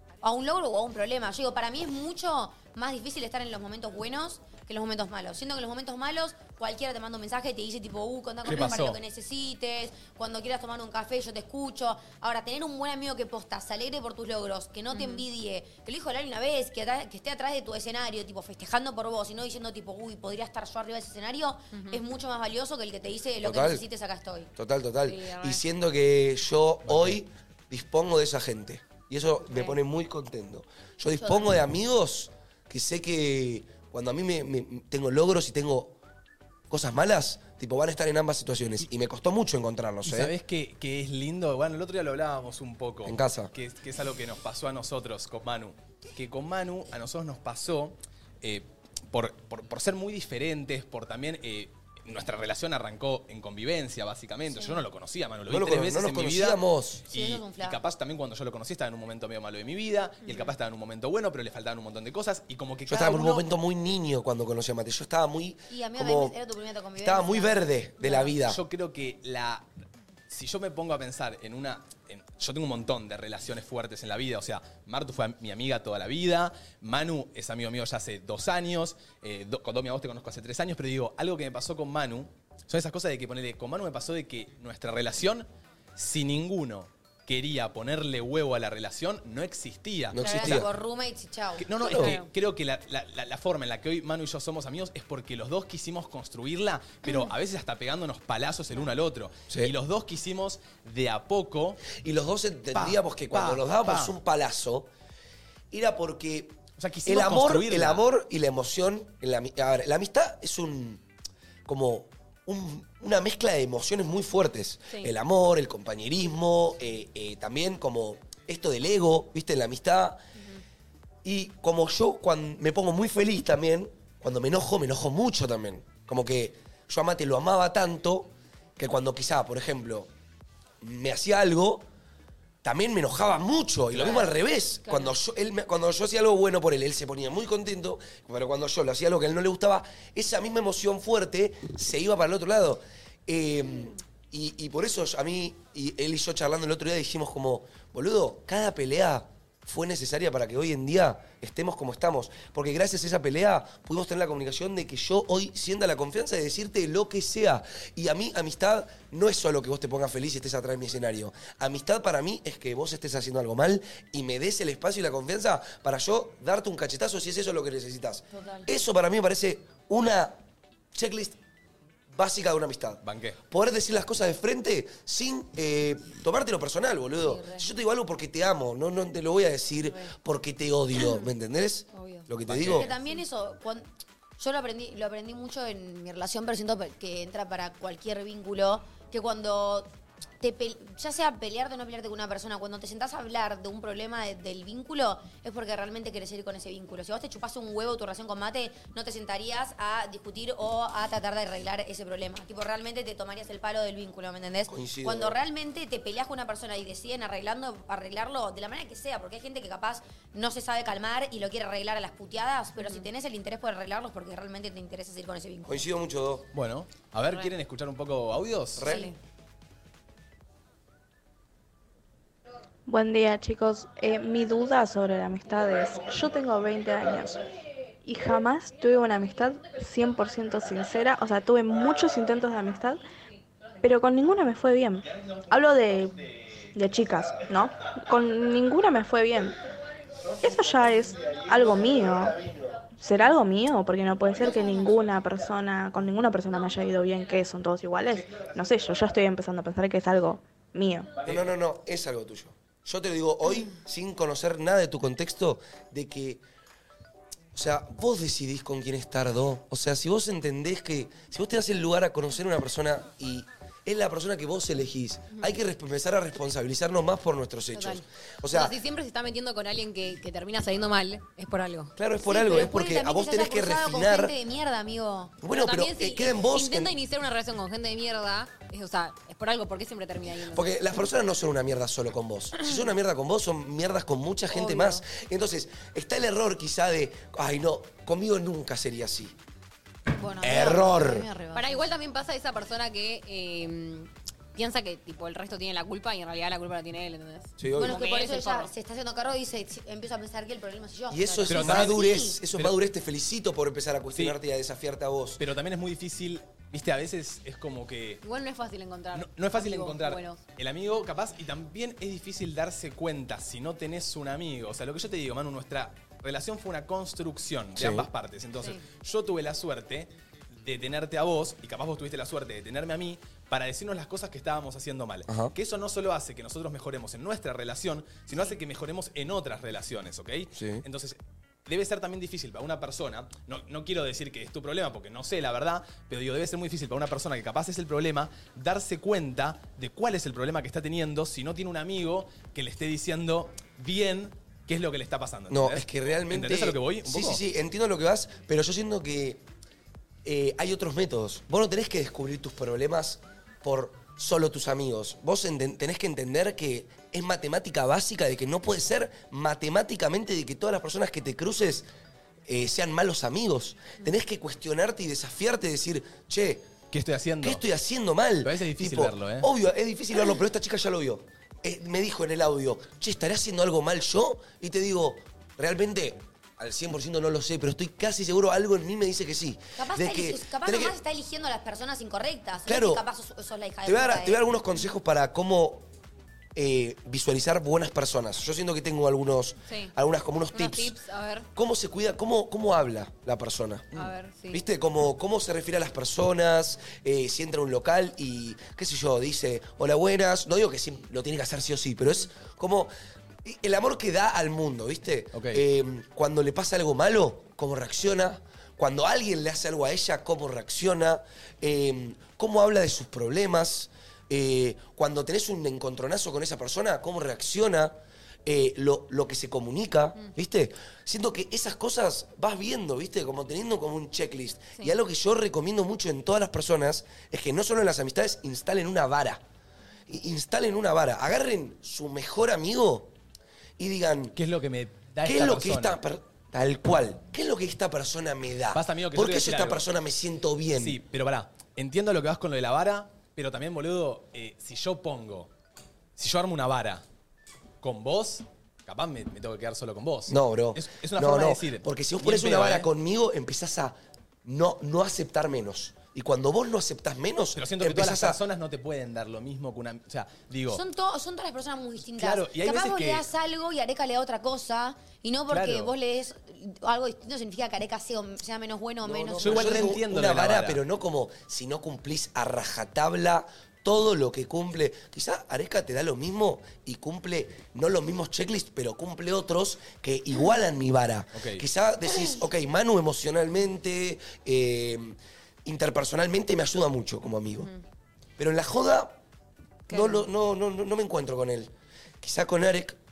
a un logro o a un problema. Yo digo, para mí es mucho más difícil estar en los momentos buenos que en los momentos malos. Siento que en los momentos malos cualquiera te manda un mensaje y te dice tipo, uh, contá ¿Qué conmigo para pasó? lo que necesites, cuando quieras tomar un café yo te escucho. Ahora, tener un buen amigo que posta, se alegre por tus logros, que no te envidie, que lo dijo Lari una vez, que, atrás- que esté atrás de tu escenario, tipo festejando por vos y no diciendo tipo, uy, podría estar yo arriba de ese escenario, es mucho más valioso que el que te dice lo Total. que necesites, acá estoy. Total, total. Sí, a ver. y siento que yo hoy dispongo de esa gente. Y eso me Ok. pone muy contento. Yo Yo dispongo de también. amigos que sé que cuando a mí me, me- tengo logros y tengo cosas malas, tipo van a estar en ambas situaciones. Y me costó mucho encontrarlos, ¿Y ¿eh? sabés qué, qué es lindo? Bueno, el otro día lo hablábamos un poco. En casa. Que, es- que es algo que nos pasó a nosotros con Manu. Que con Manu a nosotros nos pasó eh, por, por- por ser muy diferentes, por también... eh, nuestra relación arrancó en convivencia, básicamente. Yo no lo conocía, Manu. Lo No vi lo tres cono- veces no nos en mi vida. conocíamos. Y, Sí, eso es un y fla. capaz también cuando yo lo conocí estaba en un momento medio malo de mi vida. Y el capaz estaba en un momento bueno, pero le faltaban un montón de cosas. Y como que Yo cada estaba en un uno- momento muy niño cuando conocí a Mate. Yo estaba muy. Y amigo, como- era tu primera convivencia. estaba muy verde de la vida. Yo creo que la. Si yo me pongo a pensar en una. en- yo tengo un montón de relaciones fuertes en la vida. O sea, Martu fue am- mi amiga toda la vida. Manu es amigo mío ya hace dos años. eh, do- con Domi a vos te conozco hace tres años. Pero digo, algo que me pasó con Manu. Son esas cosas de que ponerle. Con Manu me pasó de que nuestra relación, si ninguno quería ponerle huevo a la relación, no existía. Claro, era tipo roommates y chau. Que- No, no, es que creo que la, la- la- la forma en la que hoy Manu y yo somos amigos es porque los dos quisimos construirla, pero a veces hasta pegándonos palazos el uno al otro. Y los dos quisimos de a poco. Y los dos entendíamos que cuando nos dábamos un palazo, era porque el amor, el amor y la emoción. en la ami- a ver, la amistad es un. como. un- una mezcla de emociones muy fuertes. Sí. El amor, el compañerismo, eh, eh, también como esto del ego, ¿viste? En la amistad. Y como yo cuando me pongo muy feliz también, cuando me enojo, me enojo mucho también. Como que yo a Mate lo amaba tanto que cuando quizá, por ejemplo, me hacía algo, también me enojaba mucho. Y lo mismo al revés. Cuando, yo, él me- cuando yo hacía algo bueno por él, él se ponía muy contento. Pero cuando yo lo hacía algo que a él no le gustaba, esa misma emoción fuerte se iba para el otro lado. Eh, y, y por eso yo- a mí, y él y yo charlando el otro día, dijimos como, boludo, cada pelea fue necesaria para que hoy en día estemos como estamos. Porque gracias a esa pelea pudimos tener la comunicación de que yo hoy sienta la confianza de decirte lo que sea. Y a mí, amistad no es solo que vos te pongas feliz y estés atrás de mi escenario. Amistad para mí es que vos estés haciendo algo mal y me des el espacio y la confianza para yo darte un cachetazo si es eso lo que necesitas. Total. Eso para mí me parece una checklist básica de una amistad. Banqué. Poder decir las cosas de frente sin eh, tomártelo personal, boludo. si yo te digo algo porque te amo, no, no te lo voy a decir porque te odio, ¿me entendés? Lo que te digo. Que también eso, cuan- yo lo aprendí, lo aprendí mucho en mi relación, pero siento que entra para cualquier vínculo, que cuando te pe- ya sea pelearte o no pelearte con una persona, cuando te sentás a hablar de un problema de- del vínculo, es porque realmente querés ir con ese vínculo. Si vos te chupás un huevo tu relación con mate, no te sentarías a discutir o a tratar de arreglar ese problema. Tipo, realmente te tomarías el palo del vínculo, ¿me entendés? Coincido. Cuando realmente te peleas con una persona y deciden arreglando, arreglarlo de la manera que sea, porque hay gente que capaz no se sabe calmar y lo quiere arreglar a las puteadas, pero si tenés el interés por arreglarlos porque realmente te interesa ir con ese vínculo. Coincido mucho, dos. Bueno, a ver, Re. ¿quieren escuchar un poco audios? Re. Sí. Buen día chicos, Eh, mi duda sobre la amistad es, yo tengo 20 años y jamás tuve una amistad 100% sincera, o sea, tuve muchos intentos de amistad, pero con ninguna me fue bien. Hablo de, de chicas, ¿no? Con ninguna me fue bien. Eso ya es algo mío. ¿Será algo mío? Porque no puede ser que ninguna persona, con ninguna persona me haya ido bien, que son todos iguales. No sé, yo ya estoy empezando a pensar que es algo mío. No, no, no, no, es algo tuyo. Yo te lo digo hoy, sin conocer nada de tu contexto, de que. O sea, vos decidís con quién estar, Do. O sea, si vos entendés que. Si vos te das el lugar a conocer a una persona y es la persona que vos elegís, hay que resp- empezar a responsabilizarnos más por nuestros hechos. Total. O sea, si siempre se está metiendo con alguien que, que termina saliendo mal, es por algo. Claro, es por algo, es porque a vos tenés que refinar. de mierda, amigo. Bueno, pero, eh, queda en vos Intenta en- iniciar una relación con gente de mierda, es, o sea, es por algo, porque siempre termina yendo. Porque las personas no son una mierda solo con vos. Si son una mierda con vos, son mierdas con mucha gente Obvio. más. Entonces, está el error quizá de, ay no, conmigo nunca sería así. Bueno, Error. Para igual también pasa esa persona que eh, piensa que tipo el resto tiene la culpa y en realidad la culpa la tiene él, ¿entendés? Sí, obvio. Bueno, es Como que por él es eso el ya forro. se está haciendo cargo y dice, "Sí, empiezo a pensar que el problema soy yo. Ah, Y eso Pero es también- madurez, Sí. eso es Pero- madurez. Te felicito por empezar a cuestionarte y a desafiarte a vos. Pero también es muy difícil, viste, a veces es como que Igual no es fácil encontrar. no es fácil amigos encontrar buenos. el amigo capaz y también es difícil darse cuenta si no tenés un amigo. O sea, lo que yo te digo, Manu, nuestra relación fue una construcción de Sí. ambas partes. Entonces, yo tuve la suerte de tenerte a vos y capaz vos tuviste la suerte de tenerme a mí para decirnos las cosas que estábamos haciendo mal. Ajá. Que eso no solo hace que nosotros mejoremos en nuestra relación, sino hace que mejoremos en otras relaciones, ¿ok? Sí. Entonces, debe ser también difícil para una persona, no, no quiero decir que es tu problema porque no sé la verdad, pero digo, debe ser muy difícil para una persona que capaz es el problema darse cuenta de cuál es el problema que está teniendo si no tiene un amigo que le esté diciendo bien qué es lo que le está pasando. No, ¿entendés? es que realmente. ¿Entendés a lo que voy? un Sí, poco? sí, sí, entiendo lo que vas, pero yo siento que eh, hay otros métodos. Vos no tenés que descubrir tus problemas por solo tus amigos. Vos enten- tenés que entender que es matemática básica de que no puede ser matemáticamente de que todas las personas que te cruces eh, sean malos amigos. Tenés que cuestionarte y desafiarte y decir, che, ¿qué estoy haciendo? ¿Qué estoy haciendo mal? A veces es difícil Tipo, verlo, ¿eh? Obvio, es difícil verlo, pero esta chica ya lo vio. Eh, me dijo en el audio, che, ¿estaré haciendo algo mal yo? Y te digo, realmente, al 100% no lo sé, pero estoy casi seguro algo en mí me dice que sí. Capaz, De está, que eli- capaz tenés nomás que- está eligiendo a las personas incorrectas. Claro. Claro. Capaz sos, sos la hija de te, voy a dar, puta, te eh. voy a dar algunos consejos para cómo eh, visualizar buenas personas. Yo siento que tengo algunos, Sí. algunas, como unos Unos tips. tips, Ah. a ver. ¿Cómo se cuida? ¿Cómo, cómo habla la persona? A ver, sí. ¿Viste? Como, cómo se refiere a las personas, eh, si entra a un local y, qué sé yo, dice, hola, buenas. No digo que sí, lo tiene que hacer sí o sí, pero es como el amor que da al mundo, ¿viste? Eh, cuando le pasa algo malo, cómo reacciona. Cuando alguien le hace algo a ella, cómo reacciona. Eh, cómo habla de sus problemas. Eh, cuando tenés un encontronazo con esa persona, cómo reacciona. Eh, lo, lo que se comunica, ¿viste? Siento que esas cosas vas viendo, ¿viste? Como teniendo como un checklist. Y algo que yo recomiendo mucho en todas las personas es que no solo en las amistades instalen una vara. I- Instalen una vara. Agarren su mejor amigo y digan. ¿Qué es lo que me da ¿Qué esta es lo que persona? esta per- Tal cual. ¿Qué es lo que esta persona me da? Pasa, amigo, que yo ¿Por te qué voy a yo decir esta algo. persona me siento bien? Sí, pero pará, entiendo lo que vas con lo de la vara, pero también, boludo, eh, si yo pongo, si yo armo una vara con vos, capaz me, me tengo que quedar solo con vos. No, bro. Es, es una no, forma no. de decir. Porque si vos Bien eh". pones una pedo, vara ¿eh? conmigo, empezás a no, no aceptar menos. Y Y cuando vos lo aceptás menos, Pero siento que todas las personas no te pueden dar lo mismo que una. O sea, digo. Son, to- son todas las personas muy distintas. Claro, y hay Capaz veces vos que- le das algo y Areca le da otra cosa. Y no porque Claro. vos le des algo distinto significa que Areca sea, sea menos bueno o menos. No, yo digo Una vara, pero no como si no cumplís a rajatabla todo lo que cumple. Quizá Areca te da lo mismo y cumple, no los mismos checklists, pero cumple otros que igualan mi vara. Ok. Quizá decís, ok, Manu emocionalmente, eh, interpersonalmente me ayuda mucho como amigo. Pero en la joda no, lo- no, no, no, no me encuentro con él. Quizá con Arek